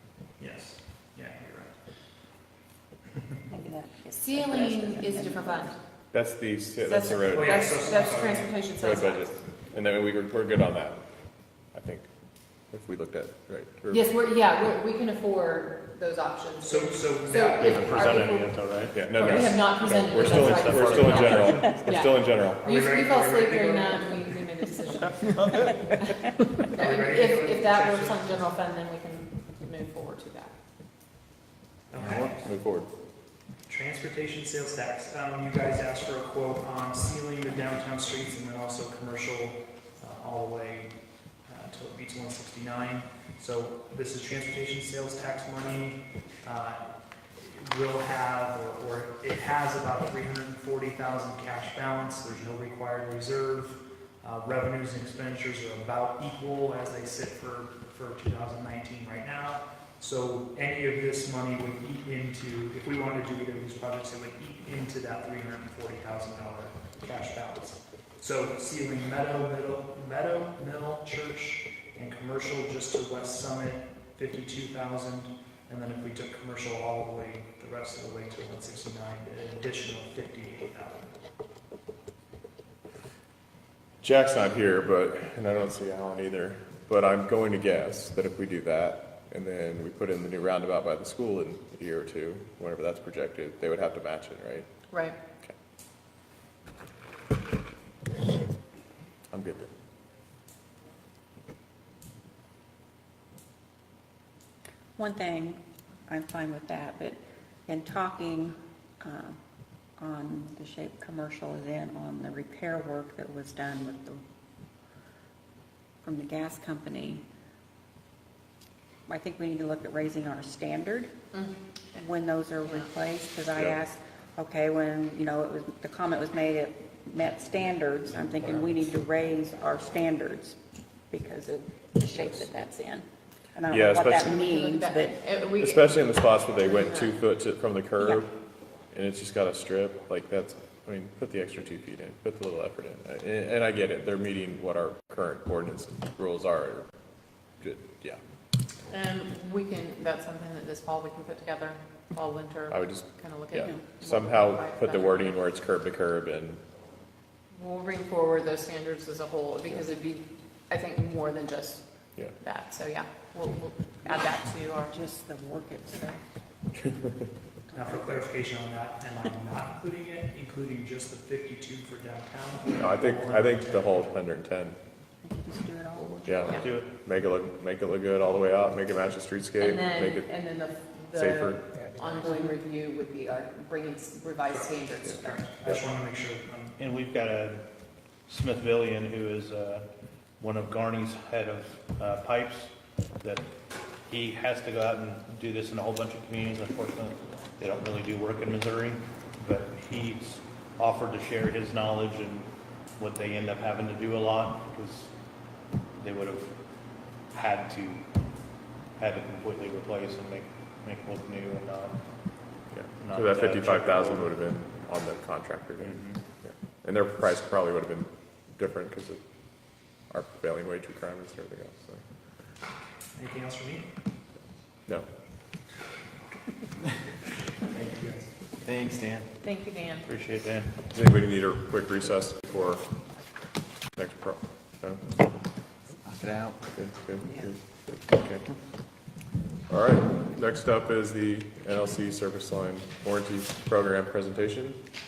Yes, yeah, you're right. Ceiling is a different fund. that's the, ci- that's the Oh, road, yeah, That's, so- that's transportation road sales budget. tax. And then we, were- we're good on that, I think, if we looked at, it, right? Or- Yes, we're, yeah, we, we can afford those options. So, so So We now, if- haven't presented any yet, though, right? Yeah, no, But we have no, not no, presented. we're it, still, in- that's right. we're still in general, we're Yeah. still in general. You, you fell asleep during that, we, we made a decision. If, if that works on general fund, then we can move forward to that. okay. Move forward. Transportation sales tax, um, you guys asked for a quote on sealing the downtown streets and then also commercial, uh, all the way, uh, to Beach one sixty-nine. So this is transportation sales tax money, uh, it will have, or, or it has about three hundred and forty thousand cash balance, there's no required reserve. Uh, revenues and expenditures are about equal as they sit for, for two thousand nineteen right now. So any of this money would eat into, if we wanted to do either of these projects, it would eat into that three hundred and forty thousand dollar cash balance. So ceiling Meadow, Middle, Meadow, Mill, Church, and Commercial just to West Summit, fifty-two thousand. And then if we took Commercial all the way, the rest of the way to one sixty-nine, an additional fifty-eight thousand. Jack's not here, but, and I don't see Alan either, but I'm going to guess that if we do that, and then we put in the new roundabout by the school in a year or two, whenever that's projected, they would have to match it, right? Right. I'm good. One thing, I'm fine with that, but in talking um, on the shape commercial, then on the repair work that was done with the, from the gas company, I think we need to look at raising our standard Mm-hmm. when those are replaced, because I Yeah. asked, okay, when, you know, it was, the comment was made, it met standards, I'm thinking we need to raise our standards because of the shape that that's in. And I don't Yeah, know what that especially- means, but Especially in the spots where they went two foot to, from the curb, and it's just got a strip, like that's, I mean, put the extra two feet in, put the little effort in. And, and I get it, they're meeting what our current ordinance rules are, good, yeah. And um, we can, that's something that this fall we can put together, fall, winter, I would just, kind of look yeah, at. somehow put the wording where it's curb to curb and We'll bring forward those standards as a whole, because it'd be, I think, more than just Yeah. that, so yeah, we'll, we'll add that to our. just the work itself. Now, for clarification on that, am I not including it, including just the fifty-two for downtown? No, I think, I think the whole hundred and ten, Just do it all. yeah. Do it. Make it look, make it look good all the way out, make it match the streetscape, And then, make it and then the, safer. the ongoing review would be our bringing revised standards. Correct. I just want to make sure I'm And we've got a Smith Villian who is uh, one of Garney's head of uh, pipes, that he has to go out and do this in a whole bunch of communities. Unfortunately, they don't really do work in Missouri, but he's offered to share his knowledge and what they end up having to do a lot because they would have had to, had to completely replace and make, make look new and not. Yeah. Not So that that fifty-five thousand checkable. would have been on the contractor then. Yeah. And their price probably would have been different because of our prevailing wage requirements and everything else, so, Anything else for me? no. Thank you, guys. Thanks, Dan. Thank you, Dan. Appreciate that. Does anybody need a quick recess before next pro? No? Knock it out. Good, good, good. Okay. All right, next up is the NLC Service Line Warranty Program presentation.